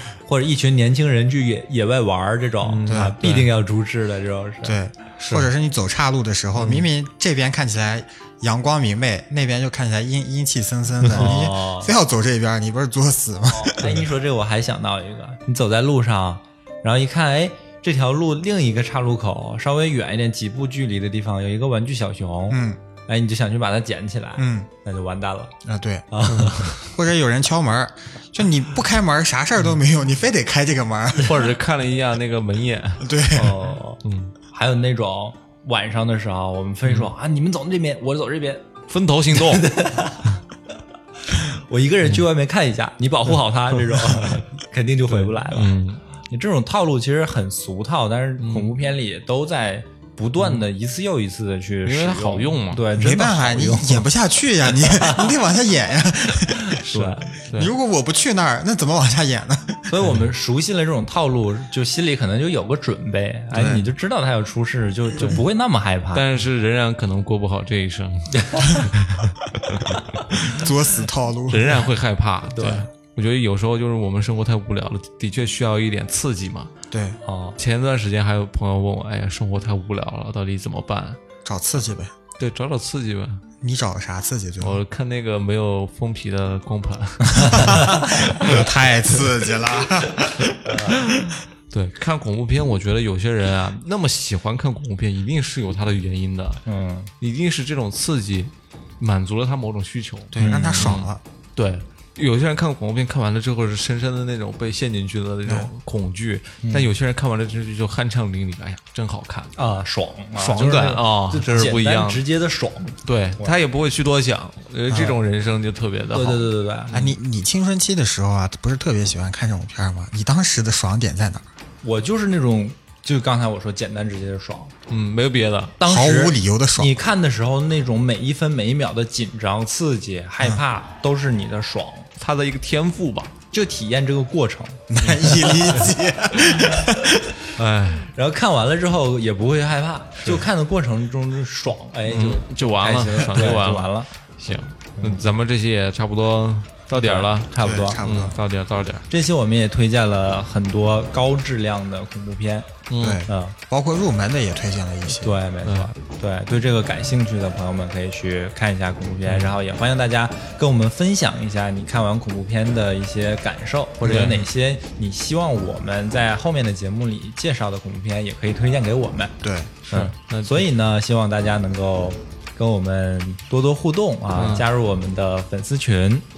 或者一群年轻人去野野外玩儿这种啊，必定要阻止的这种是。对，或者是你走岔路的时候，明明这边看起来阳光明媚，那边就看起来阴阴气森森的，哦你非要走这边，你不是作死吗？哎，你说这我还想到一个，你走在路上，然后一看，哎，这条路另一个岔路口稍微远一点几步距离的地方有一个玩具小熊，嗯，哎，你就想去把它捡起来，嗯，那就完蛋了。啊，对，或者有人敲门儿，就你不开门儿啥事儿都没有，你非得开这个门儿，或者是看了一下那个门眼，对，哦，嗯，还有那种晚上的时候，我们非说、啊，你们走那边，我走这边，嗯分头行动， 我一个人去外面看一下，你保护好它，这 种肯定就回不来了。嗯，你这种套路其实很俗套，但是恐怖片里都在不断的一次又一次的去使，因为它好用嘛对，没真的办法，好你用演不下去呀，你你得往下演呀。对，对你如果我不去那儿，那怎么往下演呢？所以我们熟悉了这种套路，就心里可能就有个准备，哎，你就知道它要出事，就就不会那么害怕。但是仍然可能过不好这一生，作死套 路，仍然会害怕。对，我觉得有时候就是我们生活太无聊了，的确需要一点刺激嘛。对，哦，前段时间还有朋友问我，哎呀，生活太无聊了，到底怎么办？找刺激呗。对，找找刺激呗。你找个啥刺激最后？我看那个没有封皮的光盘，太刺激了！对，看恐怖片，我觉得有些人啊，那么喜欢看恐怖片，一定是有他的原因的，嗯，一定是这种刺激满足了他某种需求。对，让他爽了。对，有些人看恐怖片看完了之后是深深的那种被陷进去的那种恐惧，但有些人看完了之后就酣畅淋漓，哎呀，真好看。啊，爽啊爽感啊就是这是不一样简啊单直接的爽。对他也不会去多想，呃，这种人生就特别的好。对对对对对，哎，你你青春期的时候啊，不是特别喜欢看这种片儿吗？你当时的爽点在哪儿？ 我就是那种，就刚才我说简单直接的爽，嗯，没有别的，当时毫无理由的爽你看的时候，那种每一分每一秒的紧张、刺激、害嗯怕，都是你的爽，他的一个天赋吧。就体验这个过程。嗯难以理嗯 解。哎，然后看完了之后也不会害怕，就看的过程中就爽，哎，就嗯就完了开心爽对就就完了完了。行，那咱们这期也差不多到点儿了，差不多对。差不多嗯，到点儿到点儿。这期我们也推荐了很多高质量的恐怖片，对，嗯，包括入门的也推荐了一些。对，没错，对对这个感兴趣的朋友们可以去看一下恐怖片，然后也欢迎大家跟我们分享一下你看完恐怖片的一些感受，或者有哪些你希望我们在后面的节目里介绍的恐怖片，也可以推荐给我们。对，嗯，那所以呢，希望大家能够跟我们多多互动啊，加入我们的粉丝群。